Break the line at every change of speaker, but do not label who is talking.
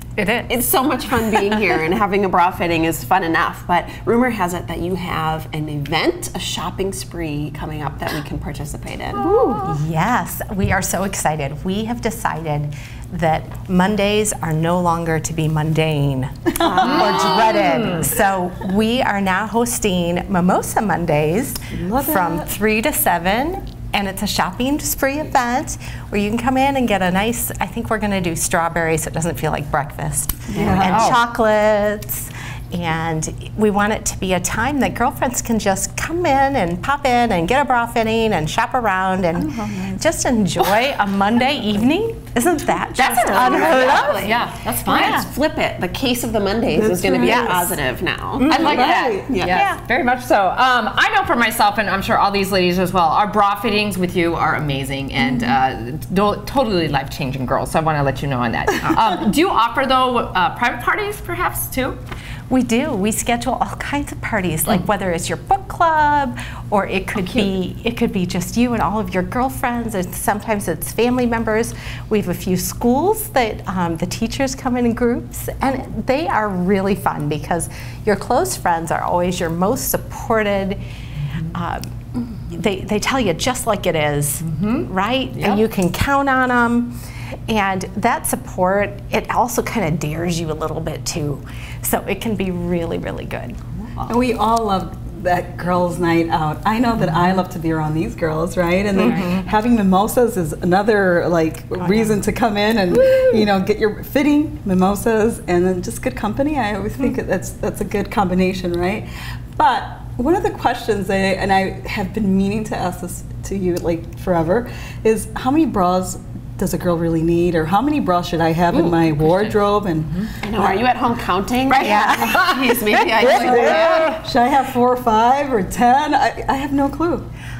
It is.
It's so much fun being here, and having a bra fitting is fun enough. But rumor has it that you have an event, a shopping spree coming up that we can participate in.
Ooh, yes, we are so excited. We have decided that Mondays are no longer to be mundane or dreaded. So we are now hosting Mimosa Mondays
Love
from
it.
3 to 7 and it's a shopping spree event where you can come in and get a nice i think we're going to do strawberries so it doesn't feel like breakfast. And oh. chocolates and we want it to be a time that girlfriends can just come in and pop in and get a bra fitting and shop around and just enjoy a monday evening isn't that
That's
just
a
unheard of
Yeah, that's fine.
Let's flip it. The case of the Mondays is
That's
going to be
right.
a positive now.
I like that.
Right.
Yeah.
Yes,
Yeah.
very much so. Um, I know for myself, and I'm sure all these ladies as well, our bra fittings with you are amazing and uh, totally life changing, girls. So I want to let you know on that. um, do you offer though uh, private parties, perhaps too?
We do. We schedule all kinds of parties, like whether it's your book club or it could be it could be just you and all of your girlfriends. And sometimes it's family members. We have a few schools that um, the teachers come in in groups, and they are really fun because your close friends are always your most supported. Um, they, they tell you just like it is, right? And you can count on them. And that support, it also kind of dares you a little bit too. So it can be really, really good.
And we all love that girls' night out. I know that I love to be around these girls, right? And then mm-hmm. having mimosas is another like oh, reason to come in and you know get your fitting mimosas and then just good company. I always think that that's that's a good combination, right? But one of the questions I, and I have been meaning to ask this to you like forever is how many bras does a girl really need, or how many bras should I have in my wardrobe? And mm-hmm.
I know. Are you at home counting? Right. Yeah. Jeez, maybe I should. Yeah.
should I have four or five or ten? I, I have no clue.